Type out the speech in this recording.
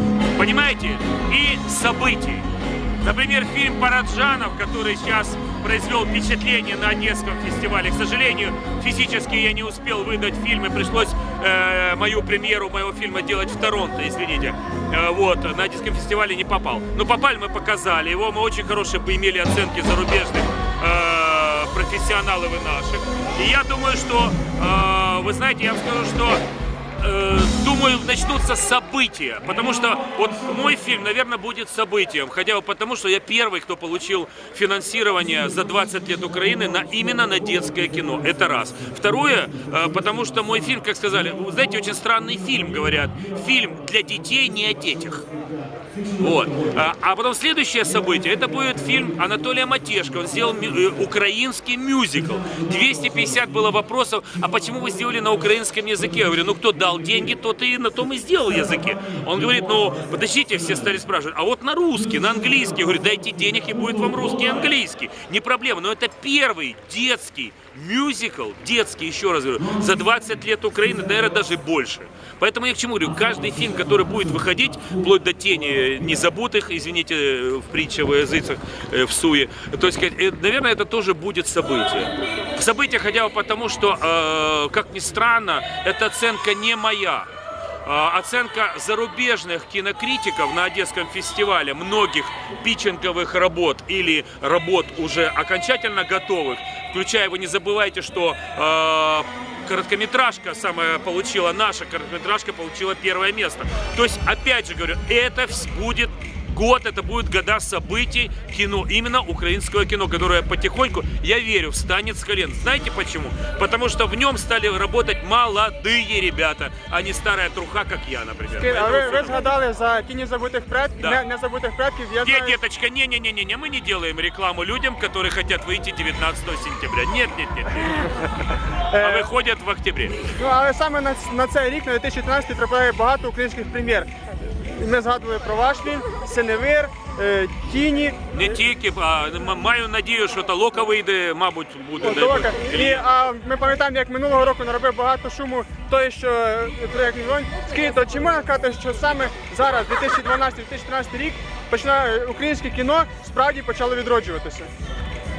понимаете, и событий. Например, фильм «Параджанов», который сейчас произвел впечатление на Одесском фестивале. К сожалению, физически я не успел выдать фильм, и пришлось э, мою премьеру моего фильма делать в Торонто, извините. Э, вот, на Одесском фестивале не попал. Но попали мы показали его, мы очень хорошие поимели оценки зарубежных э, профессионалов и наших. И я думаю, что, э, вы знаете, я вам скажу, что э, думаю, начнутся события. Потому что вот мой фильм, наверное, будет событием. Хотя бы потому, что я первый, кто получил финансирование за 20 лет Украины на, именно на детское кино. Это раз. Второе, э, потому что мой фильм, как сказали, вы знаете, очень странный фильм, говорят. Фильм для детей, не о детях. Вот. А, а потом следующее событие, это будет фильм Анатолия Матешко. Он сделал э, украинский мюзикл. 250 было вопросов, а почему вы сделали на украинском языке? Я говорю, ну кто дал деньги, тот и на том и сделал языке. Он говорит, ну подождите, все стали спрашивать, а вот на русский, на английский. Я говорю, дайте денег и будет вам русский и английский. Не проблема, но это первый детский мюзикл, детский, еще раз говорю, за 20 лет Украины, наверное, даже больше. Поэтому я к чему говорю, каждый фильм, который будет выходить, вплоть до тени незабутых, извините, в притче во языцах, э, в суе, то есть, э, наверное, это тоже будет событие. Событие хотя бы потому, что, э, как ни странно, эта оценка не моя. Оценка зарубежных кинокритиков на Одесском фестивале многих питчинговых работ или работ уже окончательно готовых, включая, вы не забывайте, что э, короткометражка самая получила, наша короткометражка получила первое место. То есть, опять же говорю, это будет год это будет года событий кино, именно украинского кино, которое потихоньку, я верю, встанет с колен. Знаете почему? Потому что в нем стали работать молодые ребята, а не старая труха, как я, например. Скажи, а вы, вы згадали за тіні забутих предків, Да. не, не забутих предків. Я Нет, знаю, деточка, не-не-не-не, мы не делаем рекламу людям, которые хотят выйти 19 сентября. Нет, нет, нет. Э, а выходят в октябре. Ну, але саме на, на цей рік, на 2013, трапляє багато українських прем'єр. Ми згадували про ваш фільм, Синевир, е, Тіні. Не тільки, а маю надію, що толока вийде, мабуть, буде. О, І а, ми пам'ятаємо, як минулого року наробив багато шуму той, що е, проєкт «Вогонь». Скажіть, то чи можна сказати, що саме зараз, 2012-2013 рік, починає українське кіно справді почало відроджуватися?